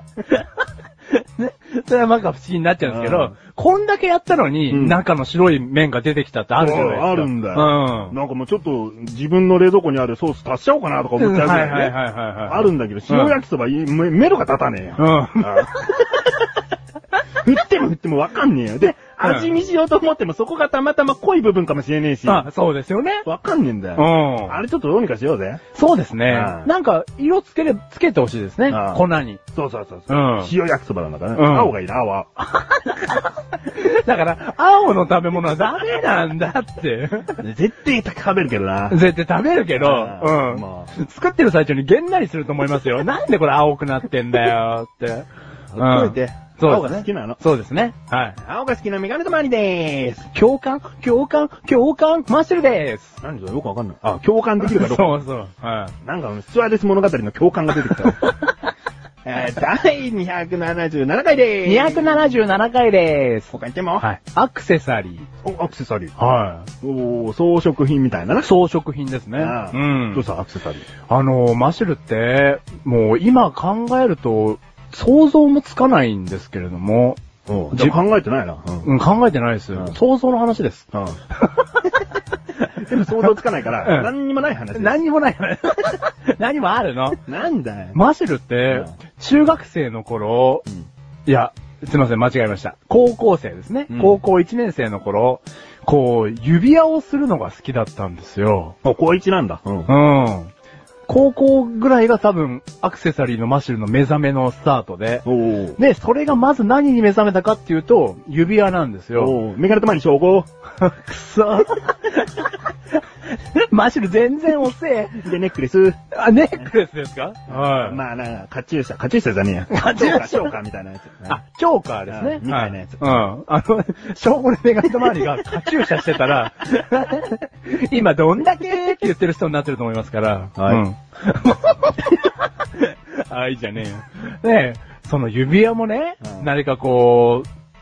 ね、それはまか不思議になっちゃうんですけど、うんこんだけやったのに、うん中の白い面が出てきたってあるじゃないですか。あるんだようん。 なんかもうちょっと自分の冷蔵庫にあるソース足しちゃおうかなとか思っちゃうぐはらいはいいね。はいはいはい。あるんだけど、塩焼きそば、いめ目ロが立たねえよ。うん。振っても振ってもわかんねえよ。で、うん味見しようと思ってもそこがたまたま濃い部分かもしれねえし、わあ、そうですよね。かんねえんうだよ。ん。あれちょっとどうにかしようぜ。そうですね。うんなんか、色つけれ、つけてほしいですねうん。粉に。そうそうそうそうう。ん。塩焼きそばなんだからね。うん青がいいな、青。だから、青の食べ物はダメなんだって。絶対食べるけどな。絶対食べるけど、うんうんま。 作ってる最中にげんなりすると思います よ。なんでこれ青くなってんだよって。ほっといて。そう青が好きなの。そうですね。はい。青が好きなメガネたまりでーす。共感、共感、共感、マッシュルです。何それよくわかんない。あ、共感できるかどうか。 そうそう。はなんか、スチュワーデス物語 の共感が出てきた。えー第277回い。でーす。 277回です。他行ってもはい。アクセサリおアクセサリー。ー。はおー装飾品みたいなな。装飾品ですね。ああうんどう。したアクセサリー。あの、マシュルって、もう今考えると、想像もつかないんですけれども、おじゃあ考えてないな。ううん、考えてないですうん。想像の話です。 ん。でも想像つかないから、うん何にもない話。何にもないよね。 何もあるのなんだよ。マシュルってうん、中学生の頃、うんいや、すいません、間違えました。高校生ですね。うん高校1年生の頃、こう、指輪をするのが好きだったんですよ。お、高一なんだ。うん。うん。高校ぐらいが多分、アクセサリーのマシュルの目覚めのスタートで、おーで、それがまず何に目覚めたかっていうと、指輪なんですよ。おーメガネと前に証拠。く そ。マシュル全然遅え。で、ネックレス。あ、ネックレスですかはい。まあなんか、カチューシャ。カチューシャじゃねえや。カチューシャチョーカーみたいなやつ。あ、チョーカーですね。うんみたいなやつはいうん。あの、小5のメガネと周りがカチューシャしてた ら、今どんだけって言ってる人になってると思いますから。は いうん。はい、じゃねえよ。ねえ、その指輪もねう、ん何かこう、